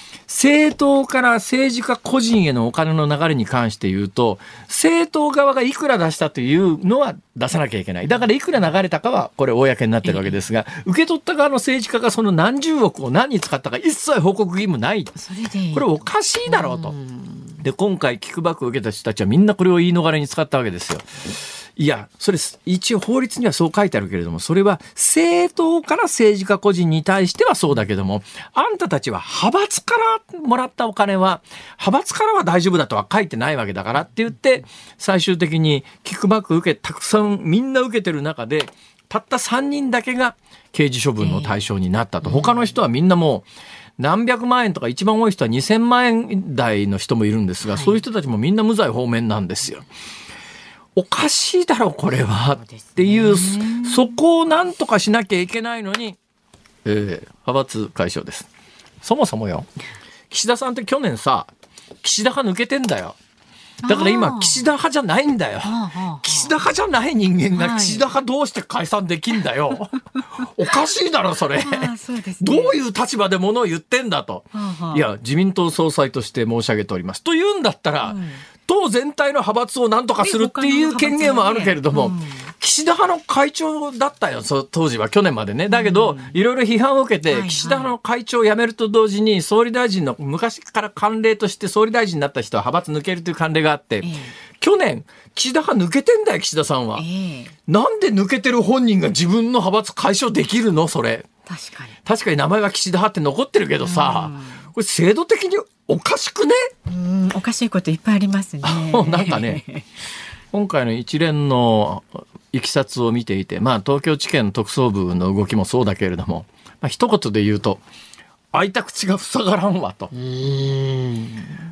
政党から政治家個人へのお金の流れに関して言うと、政党側がいくら出したというのは出さなきゃいけない。だからいくら流れたかはこれ公になってるわけですが、受け取った側の政治家がその何十億を何に使ったか一切報告義務ない。これおかしいだろうと。で、今回、キックバックを受けた人たちはみんなこれを言い逃れに使ったわけですよ。いや、それ、一応法律にはそう書いてあるけれども、それは政党から政治家個人に対してはそうだけども、あんたたちは派閥からもらったお金は、派閥からは大丈夫だとは書いてないわけだからって言って、最終的にキックバック受け、たくさんみんな受けてる中で、たった3人だけが刑事処分の対象になったと。他の人はみんなもう、何百万円とか一番多い人は2000万円台の人もいるんですが、そういう人たちもみんな無罪方面なんですよ。おかしいだろ、これは。っていう、そこをなんとかしなきゃいけないのに、えー派閥解消です。そもそもよ、岸田さんって去年さ、岸田派抜けてんだよ。だから今岸田派じゃないんだよ。岸田派じゃない人間はいが岸田派どうして解散できんだよ。おかしいだろ、それ。どういう立場でものを言ってんだと。いや、自民党総裁として申し上げております。というんだったら、党全体の派閥を何とかするっていう権限はあるけれども、岸田派の会長だったよ、当時は去年までね。だけど、いろいろ批判を受けて、岸田派の会長を辞めると同時に、総理大臣の昔から慣例として総理大臣になった人は派閥抜けるという慣例があって、ええ去年、岸田派抜けてんだよ、岸田さんは。ええなんで抜けてる本人が自分の派閥解消できるのそれ。確かに。確かに名前は岸田派って残ってるけどさ、これ制度的におかしくね？うん、おかしいこといっぱいありますね。なんかね、今回の一連のいきさつを見ていて、まあ東京地検特捜部の動きもそうだけれども、まあ一言で言うと、開いた口が塞がらんわと。